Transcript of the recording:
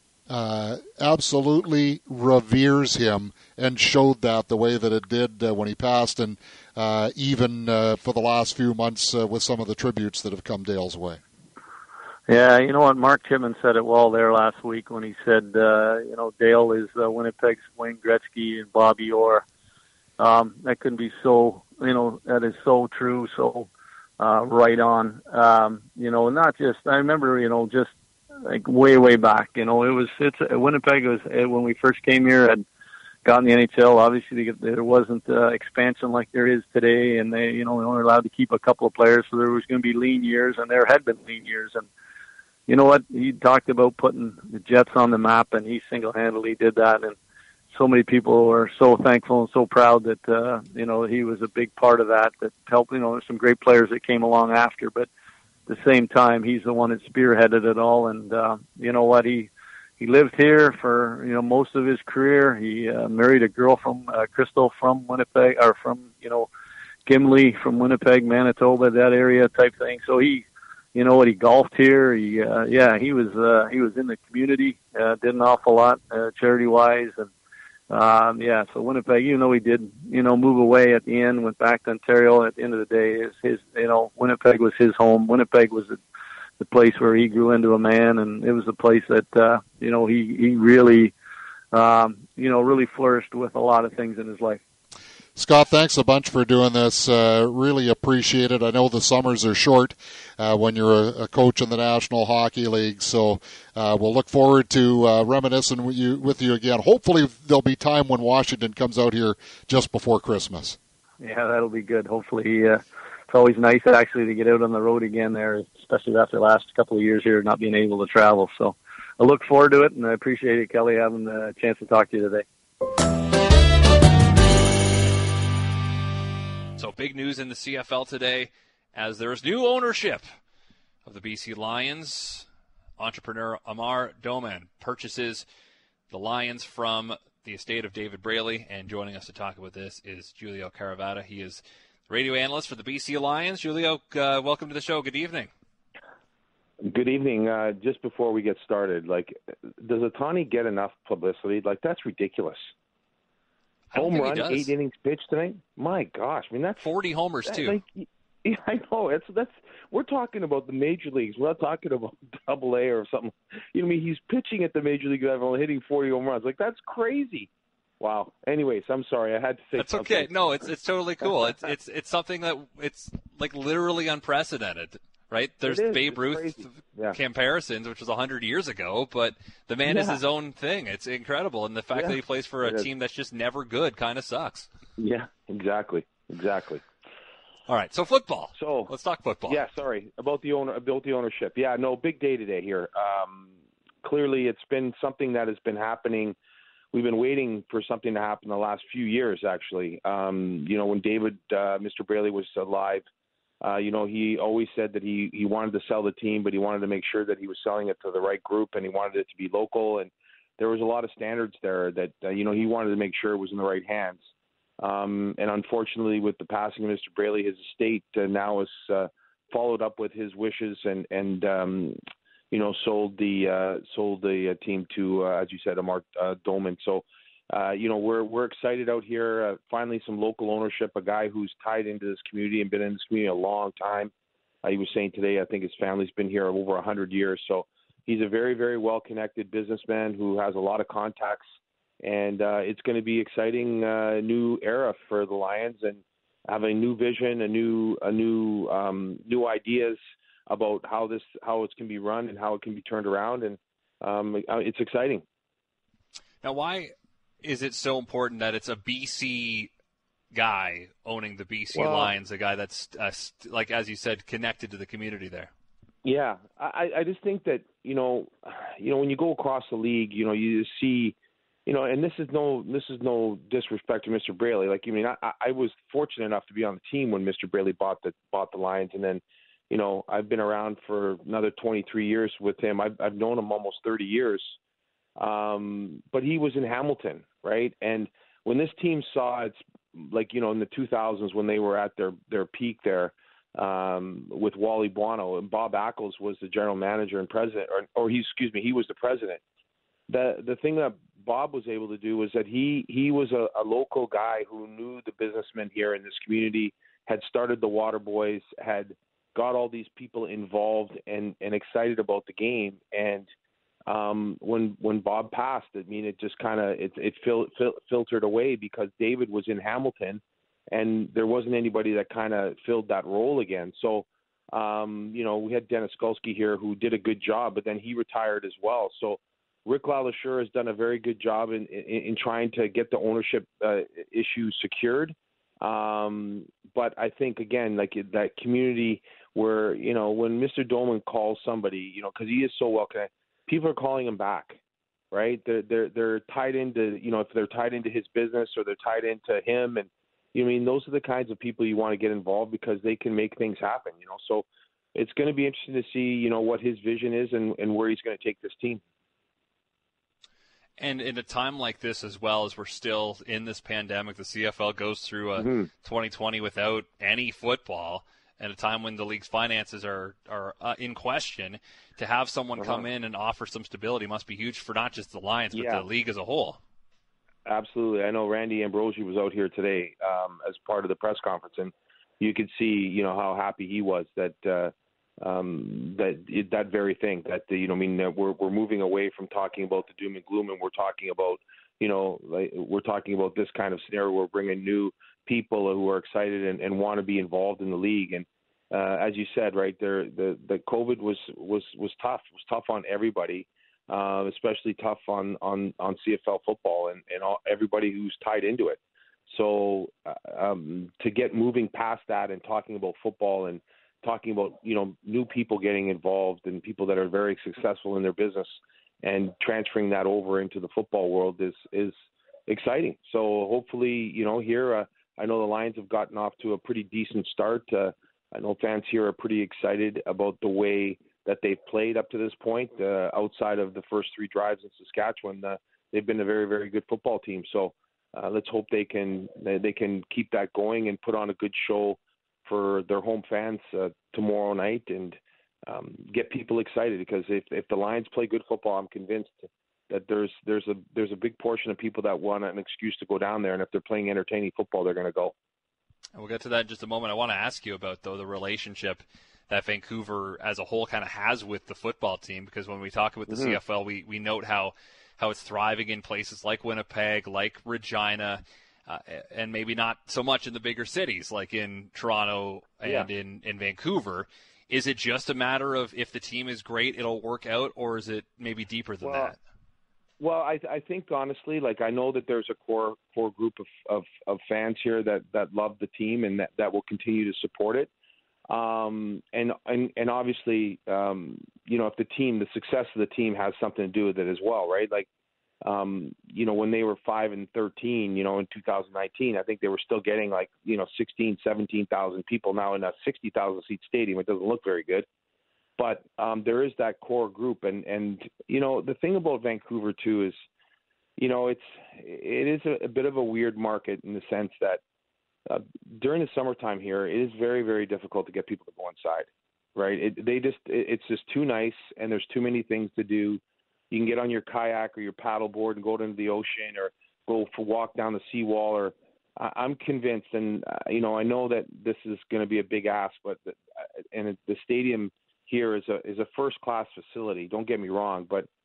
uh, absolutely reveres him and showed that the way that it did uh, when he passed, and uh, even uh, for the last few months with some of the tributes that have come Dale's way. Yeah, you know what? Mark Timmins said it well there last week when he said, uh, you know, Dale is uh, Winnipeg's Wayne Gretzky and Bobby Orr. Um, that couldn't be so, you know, that is so true, so uh, right on. Um, you know, not just, I remember, you know, just like way, way back, you know, it was, it's, Winnipeg was, when we first came here, had got in the NHL. Obviously, there wasn't uh, expansion like there is today, and they, you know, they only allowed to keep a couple of players, so there was going to be lean years, and there had been lean years. And you know what? He talked about putting the Jets on the map, and he single-handedly did that. And so many people were so thankful and so proud that uh, you know he was a big part of that. That helped. You know, there's some great players that came along after, but at the same time, he's the one that spearheaded it all. And uh, you know what? He he lived here for you know most of his career. He uh, married a girl from uh, Crystal from Winnipeg or from you know Gimli from Winnipeg, Manitoba, that area type thing. So he, you know what, he golfed here. He uh, yeah, he was uh, he was in the community, uh, did an awful lot uh, charity wise, and um, yeah. So Winnipeg, even though he did you know move away at the end, went back to Ontario. At the end of the day, is his you know Winnipeg was his home. Winnipeg was a the place where he grew into a man, and it was the place that uh, you know he he really um, you know really flourished with a lot of things in his life. Scott, thanks a bunch for doing this. Uh, really appreciate it. I know the summers are short uh, when you're a, a, coach in the National Hockey League, so uh, we'll look forward to uh, reminiscing with you, with you again. Hopefully, there'll be time when Washington comes out here just before Christmas. yeah, that'll be good. Hopefully, uh, it's always nice actually to get out on the road again there, especially after the last couple of years here not being able to travel. So I look forward to it, and I appreciate it, Kelly, having the chance to talk to you today. So big news in the CFL today as there's new ownership of the BC Lions. Entrepreneur Amar Doman purchases the Lions from the estate of David Braley. And joining us to talk about this is Giulio Caravatta. He is radio analyst for the BC Lions. Giulio, uh, welcome to the show. Good evening. Good evening. Uh, just before we get started, like, does Ohtani get enough publicity? Like, that's ridiculous. Home run, eight innings pitched tonight. My gosh, I mean that's forty homers too. Like, yeah, I know. It's that's we're talking about the major leagues. We're not talking about Double A or something. You know, I mean, he's pitching at the major league level, hitting forty home runs. Like that's crazy. Wow. Anyways, I'm sorry. I had to say. That's something. okay. No, it's it's totally cool. it's it's it's something that it's like literally unprecedented, right? There's Babe Ruth yeah. comparisons, which was hundred years ago, but the man yeah. is his own thing. It's incredible, and the fact yeah. that he plays for a team that's just never good kind of sucks. Yeah, exactly, exactly. All right, so football. So let's talk football. Yeah, sorry about the owner about the ownership. Yeah, no, big day today here. Um, clearly, it's been something that has been happening. We've been waiting for something to happen the last few years. Actually, um, you know, when David, uh, Mr. Braley, was alive, uh, you know, he always said that he he wanted to sell the team, but he wanted to make sure that he was selling it to the right group, and he wanted it to be local. And there was a lot of standards there that uh, you know he wanted to make sure it was in the right hands. Um, and unfortunately, with the passing of Mr. Braley, his estate uh, now has uh, followed up with his wishes and and um, you know sold the uh, sold the uh, team to uh, as you said, Amar uh, Doman. So. Uh, you know we're we're excited out here. Uh, finally, some local ownership. A guy who's tied into this community and been in this community a long time. Uh, he was saying today, I think his family's been here over a hundred years. So he's a very very well connected businessman who has a lot of contacts and uh, it's going to be exciting uh, new era for the Lions and have a new vision, a new a new um, new ideas about how this how it can be run and how it can be turned around, and um, uh, it's exciting. Now, why is it so important that it's a BC guy owning the BC well, Lions, a guy that's uh, like as you said connected to the community there? Yeah, I, I just think that you know, you know, when you go across the league, you know, you see you know, and this is no this is no disrespect to Mr. Braley. Like, I mean, I, I was fortunate enough to be on the team when Mr. Braley bought the bought the Lions, and then, you know, I've been around for another 23 years with him. I've I've known him almost 30 years. Um, but he was in Hamilton, right? And when this team saw it's like you know in the 2000s when they were at their their peak there um, with Wally Buono and Bob Ackles was the general manager and president, or, or he excuse me, he was the president. The the thing that Bob was able to do was that he he was a, a local guy who knew the businessmen here in this community, had started the Water Boys, had got all these people involved and and excited about the game. And um, when when Bob passed, I mean, it just kind of it it fil- fil- filtered away because David was in Hamilton, and there wasn't anybody that kind of filled that role again. So. Um, you know, we had Dennis Skulsky here who did a good job, but then he retired as well. So Rick LeLacheur has done a very good job in, in, in trying to get the ownership uh, issue secured. Um, but I think again, like that community where you know when Mr. Doman calls somebody, you know, because he is so well connected, people are calling him back, right? They're they're they're tied into you know if they're tied into his business or they're tied into him, and you know, I mean those are the kinds of people you want to get involved because they can make things happen, you know. So it's going to be interesting to see you know what his vision is and, and where he's going to take this team. And in a time like this, as well as we're still in this pandemic, the CFL goes through a mm-hmm. 2020 without any football, at a time when the league's finances are are uh, in question. To have someone uh-huh. come in and offer some stability must be huge for not just the Lions, but yeah. the league as a whole. Absolutely, I know Randy Ambrosie was out here today um, as part of the press conference, and you could see, you know, how happy he was that. Uh, um, that that very thing that you know I mean we're we're moving away from talking about the doom and gloom and we're talking about you know like we're talking about this kind of scenario we're bringing new people who are excited and, and want to be involved in the league and uh, as you said right there the the COVID was was was tough it was tough on everybody uh, especially tough on on on CFL football and and all, everybody who's tied into it So uh, um, to get moving past that and talking about football and talking about you know new people getting involved and people that are very successful in their business and transferring that over into the football world is is exciting. So hopefully, you know, here uh, I know the Lions have gotten off to a pretty decent start. Uh, I know fans here are pretty excited about the way that they've played up to this point. Uh, outside of the first three drives in Saskatchewan, uh, they've been a very, very good football team. So uh, let's hope they can they can keep that going and put on a good show for their home fans uh, tomorrow night and um, get people excited. Because if if the Lions play good football, I'm convinced that there's there's a there's a big portion of people that want an excuse to go down there, and if they're playing entertaining football, they're going to go. We'll get to that in just a moment. I want to ask you about though the relationship that Vancouver as a whole kind of has with the football team because when we talk about the mm-hmm. CFL, we we note how how it's thriving in places like Winnipeg, like Regina. Uh, and maybe not so much in the bigger cities like in Toronto and yeah. in, in Vancouver. Is it just a matter of if the team is great, it'll work out, or is it maybe deeper than well, that? Well, I, I think honestly, like I know that there's a core core group of, of, of fans here that, that love the team and that, that will continue to support it. Um, and, and and obviously, um, you know, if the team, the success of the team has something to do with it as well, right? Like, um, you know, when they were five and thirteen, you know, in 2019, I think they were still getting like, you know, 16, 17,000 people now in a 60,000 seat stadium. It doesn't look very good, but um, there is that core group, and and you know, the thing about Vancouver too is, you know, it's it is a, a bit of a weird market in the sense that uh, during the summertime here, it is very, very difficult to get people to go inside. Right? It, they just, it, it's just too nice, and there's too many things to do. You can get on your kayak or your paddleboard and go into the ocean, or go for walk down the seawall. Or I'm convinced, and uh, you know, I know that this is going to be a big ask, but the, uh, and the stadium here is a is a first class facility. Don't get me wrong, but